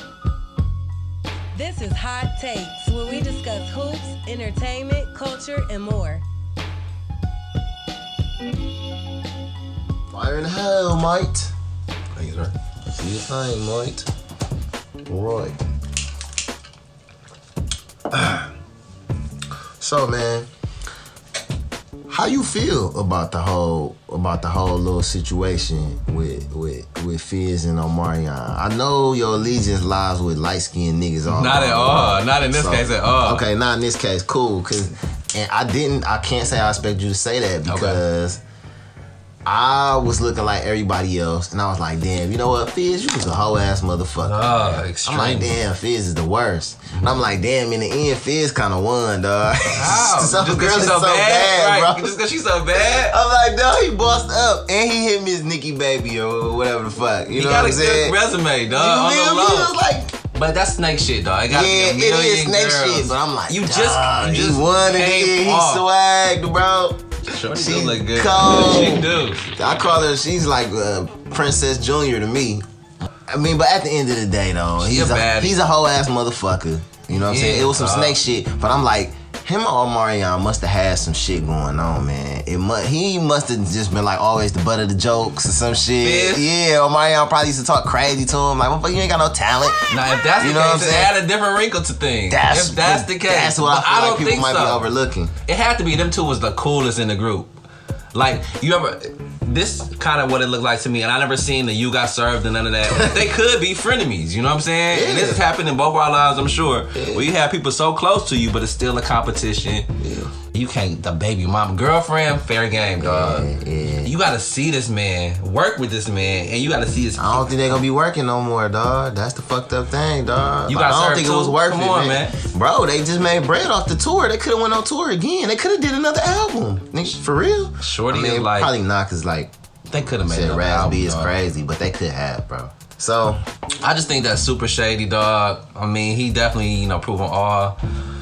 This is Hot Takes, where we discuss hoops, entertainment, culture, and more. Fire in hell, mate. Thank you, sir. Do your thing, mate. All right. So, man, how you feel about the whole about the whole little situation with with with Fizz and Omarion? I know your allegiance lies with light skinned niggas. All Not at all. Not in this So- case at all. Okay, not in this case. Cool, cause and I didn't. I can't say I expect you to say that because. I was looking like everybody else, and I was like, "Damn, you know what, Fizz, you was a whole ass motherfucker." Oh, I'm extreme. like, damn, Fizz is the worst. And I'm like, damn, in the end, Fizz kind of won, dog. Wow, just Some 'cause girls she's is so bad, right? bro. Just 'cause she's so bad. I'm like, dog, he bossed up. And he hit Miss Nikki Baby or whatever the fuck. You You know got what a I'm saying? good resume, dog. You On feel the me? low. It was like, But that's snake shit, dog. It yeah, gotta be a it million is snake girls. shit, but I'm like, You just- dog, you just he won and came then he off. swagged, bro. Shorty She do look good. cold. She do. I call her, she's like uh, Princess Junior to me. I mean, but at the end of the day, though, She a he's a, baddie. he's a whole ass motherfucker. You know what I'm saying? Yeah, It was some dog. snake shit, but I'm like, him or Omarion must have had some shit going on, man. It mu- he must have just been like always the butt of the jokes or some shit. Fizz? Yeah, Omarion probably used to talk crazy to him, like, motherfucker, you ain't got no talent. Now, if that's You the know what I'm case, it saying? add a different wrinkle to things. That's if that's the case, That's what But I feel don't like people think might so. be overlooking. It had to be them two was the coolest in the group. Like you ever, this kind of what it looked like to me, and I never seen the you got served and none of that. they could be frenemies, you know what I'm saying? And this Yeah. has happened in both our lives, I'm sure. Where you have people so close to you, but it's still a competition. You can't the baby mom girlfriend fair game, dog. yeah. You gotta see this man, work with this man, and you gotta see this. I don't think they're gonna be working no more, dog. That's the fucked up thing, dog. You Like, got I served don't think too? it was worth Come it, on, man. Bro, they just made bread off the tour. They could have went on tour again. They could have did another album, nigga. For real. Shorty I is mean, like- probably not, cause like They could have made said, another Raz album, B is dog. crazy, but they could have, bro. So I just think that's super shady, dog. I mean, he definitely, you know, proven all